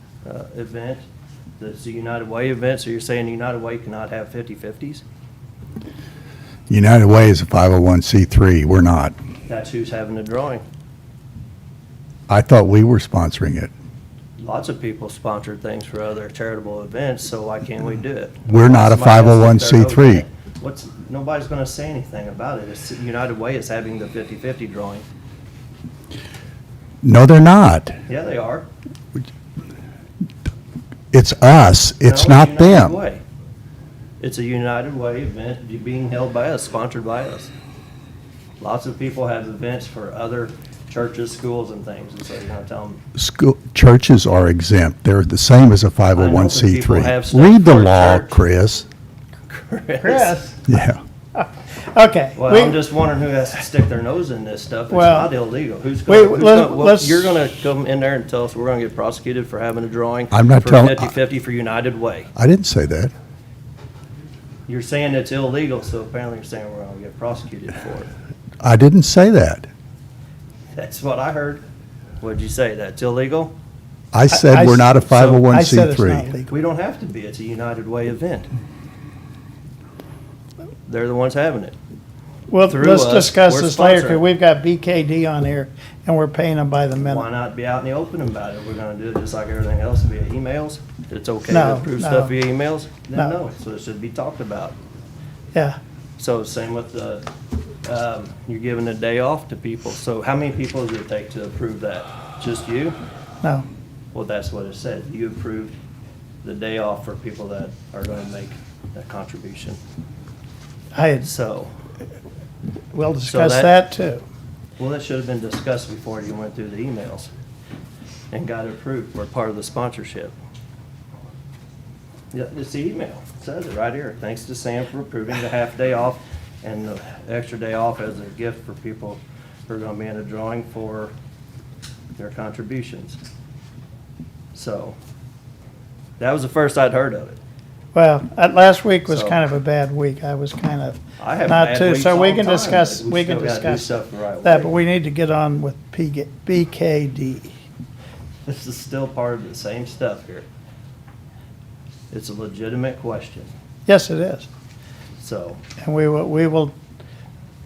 uh, event, it's a United Way event, so you're saying United Way cannot have 50/50s? United Way is a 501c3. We're not. That's who's having the drawing. I thought we were sponsoring it. Lots of people sponsor things for other charitable events, so why can't we do it? We're not a Somebody else out there 501c3. voting it. What's, nobody's gonna say anything about it. It's, United Way is having the 50/50 drawing. No, they're not. Yeah, they are. It's us. It's No, not United them. Way. It's a United Way event being held by us, sponsored by us. Lots of people have events for other churches, schools, and things, and so you're gonna tell them. School, churches are exempt. They're the same as a people have 501c3. stuff Read the for law, church. Chris. Chris, Yeah. okay. Well, we- I'm just wondering who has to stick their nose in this stuff. It's Well- not illegal. Who's Wait, gonna, who's let- gonna, well, let's- you're gonna come in there and tell us we're gonna get prosecuted for having a drawing? I'm not for telling- Fifty-fifty for United Way. I didn't say that. You're saying it's illegal, so apparently you're saying we're gonna get prosecuted for it. I didn't say that. That's what I heard. What'd you say? That's illegal? I I- said we're not a so I said it's not 501c3. legal. We don't have to be. It's a United Way event. They're the ones having it. Well, through let's us, discuss we're this later, because sponsoring. we've got BKD on here, and we're paying them by the Why minute. not be out in the open about it? We're gonna do it just like everything else via emails. It's okay to No, approve no. stuff via emails? Then No. no, so it should be talked about. Yeah, So same with the, um, you're giving a day off to people. So how many people does it take to approve that? Just you? no, Well, that's what it said. You approved the day off for people that are gonna make a contribution. I, had- So, we'll discuss that- that too. Well, that should have been discussed before you went through the emails and got approved for part of the sponsorship. Yeah, it's the email, It says it right here. Thanks to Sam for approving the half day off and the extra day off as a gift for people who are gonna be in a drawing for their contributions. So, that was the first I'd heard of it. Well, uh, last week was So- kind of a bad week, I was kind of I have not bad too, weeks so we all can the time, discuss, but we we can still gotta do discuss stuff the right that, way. but we need to get on with PG BKD. This is still part of the same stuff here. It's a legitimate question, Yes, it is, so. and we will, we will